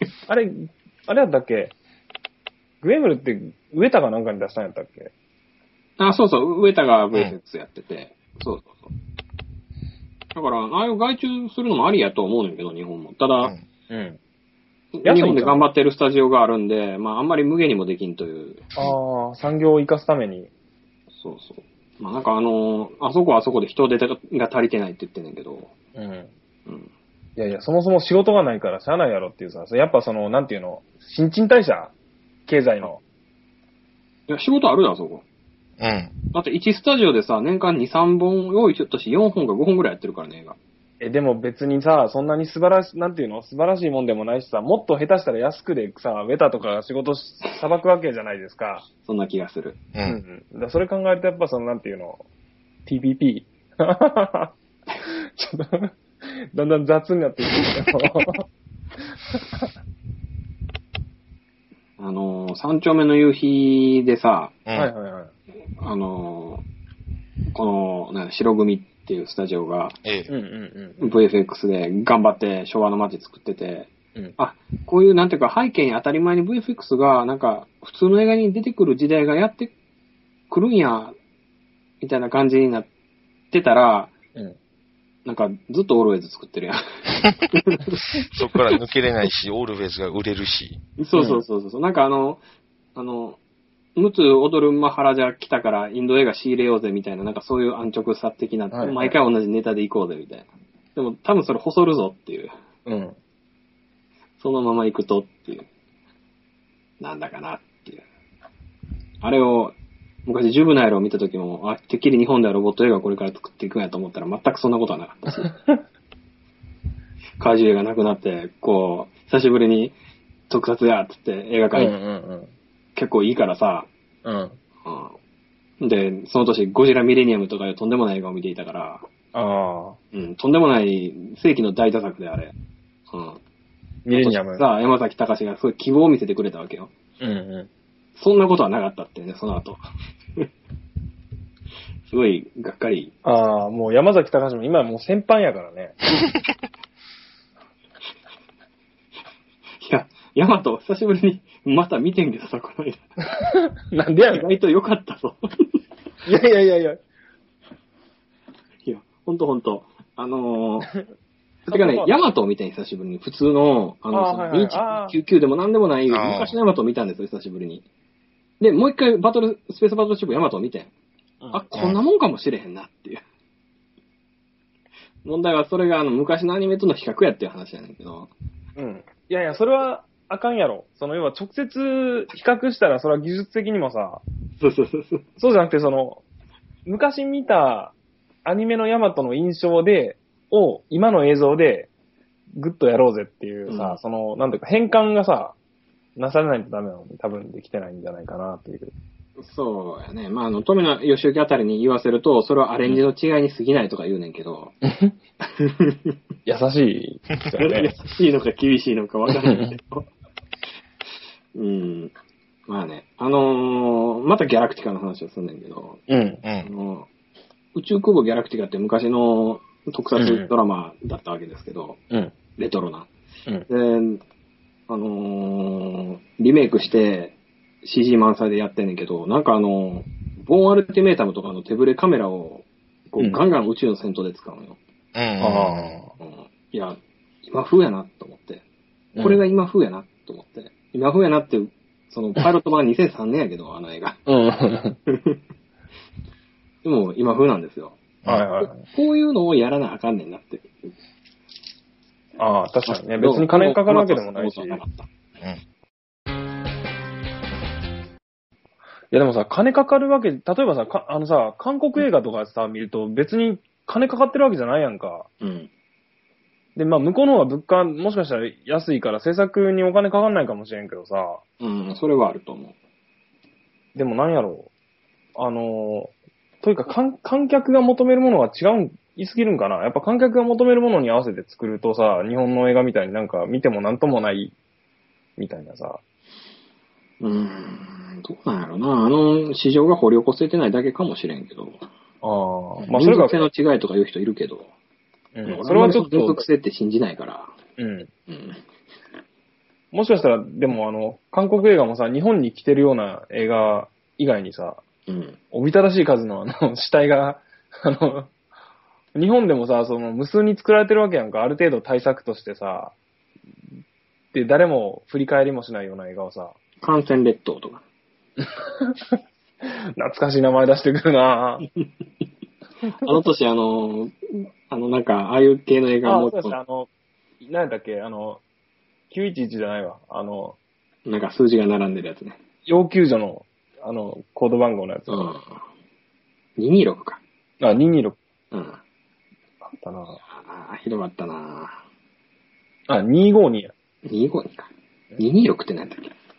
あれ、あれやったっけ？グエムルって植田かなんかに出したんやったっけ？あ、そうそう、上田が VFX やってて、そうそうそう。だから、ああいう外注するのもありやと思うねんけど、日本も。ただ、うんうん。日本で頑張ってるスタジオがあるんで、まあ、あんまり無限にもできんという。ああ、産業を生かすために。そうそう。まあ、なんかあのあそこはあそこで人手が足りてないって言ってんねんけど、うん。うん。いやいや、そもそも仕事がないからしゃあないやろっていうさ、やっぱその、なんていうの、新陳代謝経済の。いや、仕事あるよ、あそこ。うん。だって1スタジオでさ、年間2、3本用意しよったし、4本か5本ぐらいやってるからね、映画。え、でも別にさ、そんなに素晴らし、なんていうの？素晴らしいもんでもないしさ、もっと下手したら安くでさ、ウェタとか仕事しさばくわけじゃないですか。そんな気がする。う。うんん。だからそれ考えるとやっぱその、なんていうの ?TPP。ちょっと、だんだん雑になっていくけど。あのー、三丁目の夕日でさ、うん。はいはいはい。あのー、この、なんだ白組っていうスタジオがええ。うんうん VFX で頑張って昭和の街作ってて。あ、こういうなんていうか背景に当たり前に VFX がなんか普通の映画に出てくる時代がやってくるんや、みたいな感じになってたら、うん。なんかずっとオールウェイズ作ってるやん。そこから抜けれないし、オールウェイズが売れるし。そうそうそうそう。なんかあの、あの、陸奥踊るマハラジャ来たからインド映画仕入れようぜみたいな、なんかそういう安直さ的な、はいはい毎回同じネタで行こうぜみたいな。でも多分それ細るぞっていう。うん。そのまま行くとっていう。なんだかなっていう。あれを、昔ジュブナイルを見た時も、あ、てっきり日本ではロボット映画をこれから作っていくんやと思ったら全くそんなことはなかったし。怪獣映画なくなって、こう、久しぶりに特撮やっつって映画うん館、うん結構いいからさ、うん。うん。うん。で、その年ゴジラミレニアムとかいうとんでもない映画を見ていたから、ああ。うん、とんでもない世紀の大打作であれ。うん。ミレニアム。さあ、山崎隆がすごい希望を見せてくれたわけよ。うんうそんなことはなかったってね、その後。すごい、がっかり。ん。ああ、もう山崎隆も今もう先輩やからね。いや、ヤマト、久しぶりにまた見てんけどさ、この間。なんでや。意外と良かったぞ。いやいやいやいや。いや、ほんとほんと。あのー、てかね、ヤマトを見たん久しぶりに。普通の、あの、あーはいはいあー2199でも何でもない、あー昔のヤマトを見たんですよ、久しぶりに。で、もう一回バトル、スペースバトルシップヤマトを見てん。あ、こんなもんかもしれへんなっていう。問題はそれがあの昔のアニメとの比較やっていう話やねんけど。うん。いやいや、それはあかんやろ。その、要は直接比較したら、それは技術的にもさ、そうそうそうそう。そうじゃなくて、その、昔見たアニメのヤマトの印象で、を今の映像でグッとやろうぜっていうさ、うんその、なんていうか変換がさ、なされないとダメなのに多分できてないんじゃないかなっていう。そうやね。まあ、あの、富野義行あたりに言わせると、それはアレンジの違いに過ぎないとか言うねんけど。優しいですよ優ね。しいのか厳しいのかわからないけど。うん。まあね、あのーまたギャラクティカの話をすんねんけど、うん。うあん。の宇宙空母ギャラクティカって昔の特撮ドラマだったわけですけど、うん。レトロな。うん。で、あのーリメイクして、CG 満載でやってんねんけど、なんかあの、ボーンアルティメータムとかの手ブレカメラを、こうガンガン宇宙の戦闘で使うのよ。うん。あうん。いや、今風やなと思って。あ。これが今風やなと思って。今風やなって、その、パイロット版2003年やけど、あの映画。うん。はいでも、今風なんですよ。はいはい。こういうのをやらなあかんねんなって。ああ、確かにね。別に金かかるわけでもないし。うなかったやでもさ、金かかるわけ、例えばさ、かあのさ、韓国映画とかさ、見ると別に金かかってるわけじゃないやんか。うん。で、まあ向こうの方が物価、もしかしたら安いから制作にお金かかんないかもしれんけどさ、うん、それはあると思う。でもなんやろう。あの、というか観観客が求めるものは違ういすぎるんかなやっぱ観客が求めるものに合わせて作るとさ、日本の映画みたいになんか見てもなんともない、みたいなさ。うーん、どうなんやろな。あの、市場が掘り起こせてないだけかもしれんけど。ああ、まあそれが、民族性の違いとか言う人いるけど。うん、それはちょっと民族、性って信じないから。うん。うん。もしかしたら、でもあの、韓国映画もさ、日本に来てるような映画以外にさ、うん。おびただしい数のあの、死体が、あの、日本でもさ、その無数に作られてるわけやんか、ある程度対策としてさ、で、誰も振り返りもしないような映画をさ、感染列島とか。懐かしい名前出してくるなぁ。あの年、あの、あの、なんか、ああいう系の映画あ、もそうですあの、何だっけ、あの、911じゃないわ。あの、なんか数字が並んでるやつね。要救助の、あの、コード番号のやつ。うん。226か。あ、226うん。あったなああ、ひどかったなあ、252や。252か。226って何だっけ